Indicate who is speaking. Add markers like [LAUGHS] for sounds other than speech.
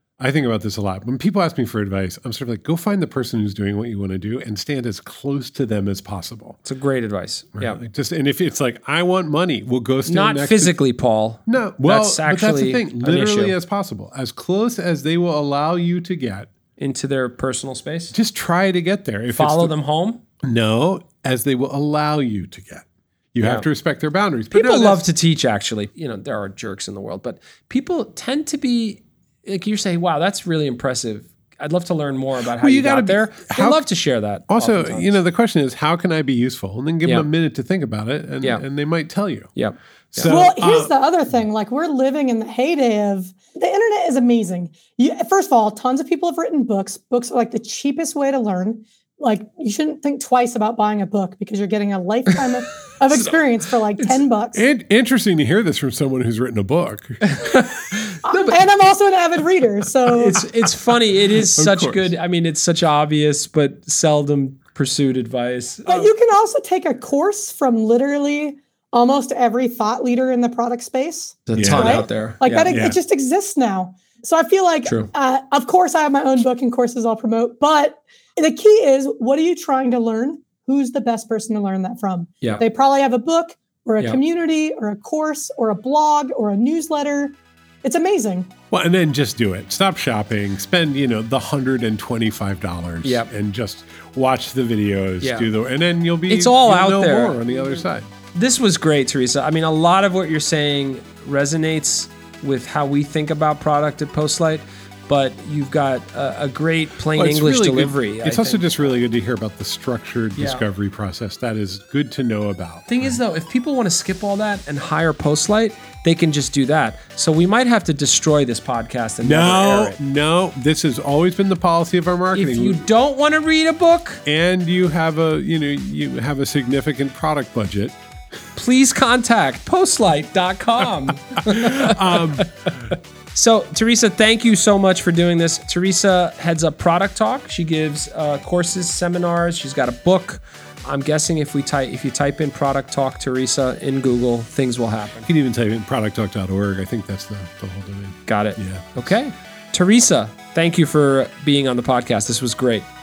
Speaker 1: I think about this a lot. When people ask me for advice, I'm sort of like, go find the person who's doing what you want to do and stand as close to them as possible.
Speaker 2: It's a great advice. Right? Yeah.
Speaker 1: Like just and if it's like, I want money, we'll go stand
Speaker 2: not physically,
Speaker 1: to,
Speaker 2: Paul.
Speaker 1: No, well, that's actually that's the thing. Literally as possible, as close as they will allow you to get
Speaker 2: into their personal space.
Speaker 1: Just try to get there.
Speaker 2: If Follow the, them home.
Speaker 1: No, as they will allow you to get. You yeah. have to respect their boundaries.
Speaker 2: People no, love to teach. Actually, you know there are jerks in the world, but people tend to be like you're saying, wow, that's really impressive. I'd love to learn more about how well, you, you got there. I'd love to share that.
Speaker 1: Also, oftentimes. you know, the question is, how can I be useful? And then give yeah. them a minute to think about it, and,
Speaker 2: yeah.
Speaker 1: and they might tell you.
Speaker 2: Yeah.
Speaker 3: So, well, here's uh, the other thing. Like we're living in the heyday of the internet is amazing. You, first of all, tons of people have written books. Books are like the cheapest way to learn like you shouldn't think twice about buying a book because you're getting a lifetime of, of [LAUGHS] experience for like 10 bucks.
Speaker 1: And interesting to hear this from someone who's written a book. [LAUGHS] no, [LAUGHS]
Speaker 3: but, and I'm also an avid reader. So
Speaker 2: it's it's funny. It is such course. good. I mean, it's such obvious but seldom pursued advice.
Speaker 3: But um, you can also take a course from literally almost every thought leader in the product space.
Speaker 2: There's a ton right? out there.
Speaker 3: Like yeah. that yeah. it just exists now. So I feel like uh, of course I have my own book and courses I'll promote, but the key is what are you trying to learn? Who's the best person to learn that from?
Speaker 2: Yeah.
Speaker 3: They probably have a book or a yeah. community or a course or a blog or a newsletter. It's amazing.
Speaker 1: Well, and then just do it. Stop shopping. Spend, you know, the hundred and twenty-five dollars.
Speaker 2: Yep.
Speaker 1: And just watch the videos.
Speaker 2: Yeah.
Speaker 1: Do the and then you'll be
Speaker 2: it's all out there
Speaker 1: on the other side.
Speaker 2: This was great, Teresa. I mean, a lot of what you're saying resonates with how we think about product at Postlight but you've got a, a great plain well, English really delivery.
Speaker 1: Good. It's I also think. just really good to hear about the structured yeah. discovery process. That is good to know about.
Speaker 2: Thing right? is, though, if people want to skip all that and hire Postlight, they can just do that. So we might have to destroy this podcast and
Speaker 1: no, no. This has always been the policy of our marketing.
Speaker 2: If you don't want to read a book
Speaker 1: and you have a you know you have a significant product budget
Speaker 2: please contact postlight.com. [LAUGHS] um, so, Teresa, thank you so much for doing this. Teresa heads up Product Talk. She gives uh, courses, seminars. She's got a book. I'm guessing if we type if you type in Product Talk Teresa in Google, things will happen.
Speaker 1: You can even type in producttalk.org. I think that's the, the whole domain.
Speaker 2: Got it.
Speaker 1: Yeah.
Speaker 2: Okay. Teresa, thank you for being on the podcast. This was great.